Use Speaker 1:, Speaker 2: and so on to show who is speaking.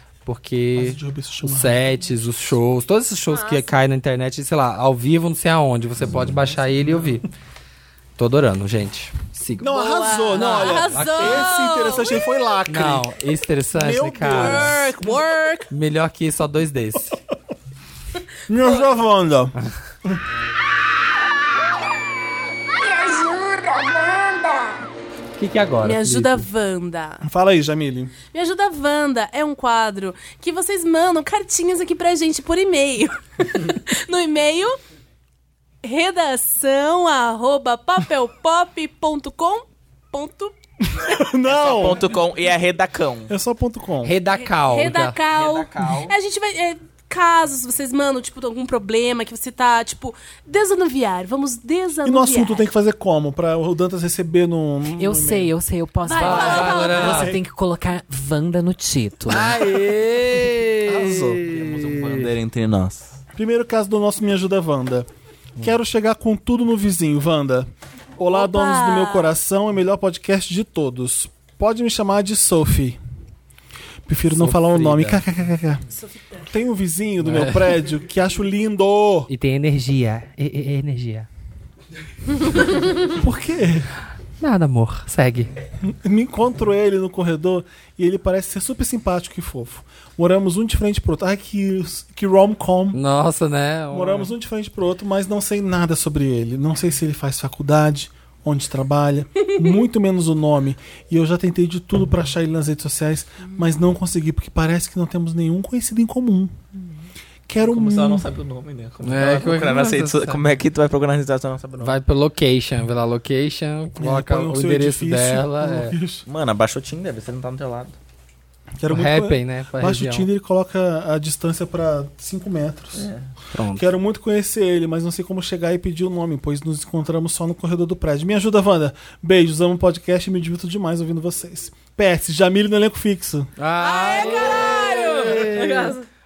Speaker 1: Porque.
Speaker 2: Nossa, derrubei esse
Speaker 1: Os
Speaker 2: celular.
Speaker 1: sets, os shows, todos esses shows que caem na internet, sei lá, ao vivo, não é sei aonde, você pode baixar ele e ouvir. Tô adorando, gente. Siga.
Speaker 2: Não, arrasou. Não, olha. Esse é
Speaker 3: Arrasou!
Speaker 2: interessante aí foi lacre.
Speaker 1: Não, esse interessante,
Speaker 2: Meu
Speaker 1: cara.
Speaker 3: Work, work.
Speaker 1: Melhor que só dois desses.
Speaker 2: Me ajudando.
Speaker 4: Me ajuda, Wanda!
Speaker 1: O que, que é agora?
Speaker 3: Me ajuda,
Speaker 1: Felipe?
Speaker 3: Wanda.
Speaker 2: Fala aí, Jamile.
Speaker 3: Me ajuda, Wanda. É um quadro que vocês mandam cartinhas aqui pra gente por e-mail. no e-mail redação arroba papelpop.com.br
Speaker 1: É
Speaker 2: Não!
Speaker 5: Ponto com e é redacão.
Speaker 2: É só ponto com.
Speaker 1: Redacal.
Speaker 3: Redacal. É, A gente vai. é, casos, vocês mandam, tipo, algum problema que você tá, tipo, desanuviar. Vamos desanuviar.
Speaker 2: E no assunto tem que fazer como? Pra o Dantas receber num.
Speaker 6: Eu sei, eu sei, eu posso
Speaker 3: Vai,
Speaker 6: falar.
Speaker 3: fala,
Speaker 1: vai,
Speaker 3: fala,
Speaker 1: Lorena.
Speaker 3: fala.
Speaker 6: Você tem que colocar Wanda no título.
Speaker 1: Aê!
Speaker 2: Arrasou.
Speaker 5: Temos um Wander entre nós.
Speaker 2: Primeiro caso do nosso Me Ajuda Wanda. Quero chegar com tudo no vizinho, Wanda. Olá,
Speaker 3: Opa!
Speaker 2: donos do meu coração, é o melhor podcast de todos. Pode me chamar de Sophie. Prefiro não falar o nome. KKKK. Tem um vizinho do meu prédio que acho lindo.
Speaker 1: É. E tem energia. E- e- e- energia.
Speaker 2: Por quê?
Speaker 1: Nada, amor. Segue.
Speaker 2: Me encontro ele no corredor e ele parece ser super simpático e fofo. Moramos um de frente pro outro. Ai, que, que rom-com.
Speaker 1: Nossa, né? Um-
Speaker 2: Moramos um de frente pro outro, mas não sei nada sobre ele. Não sei se ele faz faculdade, onde trabalha, muito menos o nome. E eu já tentei de tudo pra achar ele nas redes sociais, mas não consegui, porque parece que não temos nenhum conhecido em comum. quero
Speaker 5: Como se ela não
Speaker 2: muito.
Speaker 5: sabe o nome, né? Como,
Speaker 1: É,
Speaker 5: ela vai
Speaker 1: como é que
Speaker 5: procurar
Speaker 1: ela
Speaker 5: nas
Speaker 1: sabe?
Speaker 5: redes so- como é que tu vai procurar nas redes sociais e não sabe o nome?
Speaker 1: Vai pro location, vai lá location, coloca
Speaker 2: É, põe
Speaker 1: é
Speaker 2: um
Speaker 1: o
Speaker 2: seu
Speaker 1: endereço
Speaker 2: edifício,
Speaker 1: dela.
Speaker 2: põe o
Speaker 1: É.
Speaker 2: edifício.
Speaker 5: Mano, abaixa o Tinder, você não tá no teu lado.
Speaker 2: Quero muito.
Speaker 1: Happen, né? Pra
Speaker 2: Baixa o
Speaker 1: região.
Speaker 2: Tinder e coloca a distância pra 5 metros.
Speaker 3: É.
Speaker 1: Pronto.
Speaker 2: Quero muito conhecer ele, mas não sei como chegar e pedir o nome, pois nos encontramos só no corredor do prédio. Me ajuda, Wanda. Beijos, amo o podcast e me divirto demais ouvindo vocês. PS, Jamile no elenco fixo.
Speaker 1: Ah,
Speaker 3: caralho!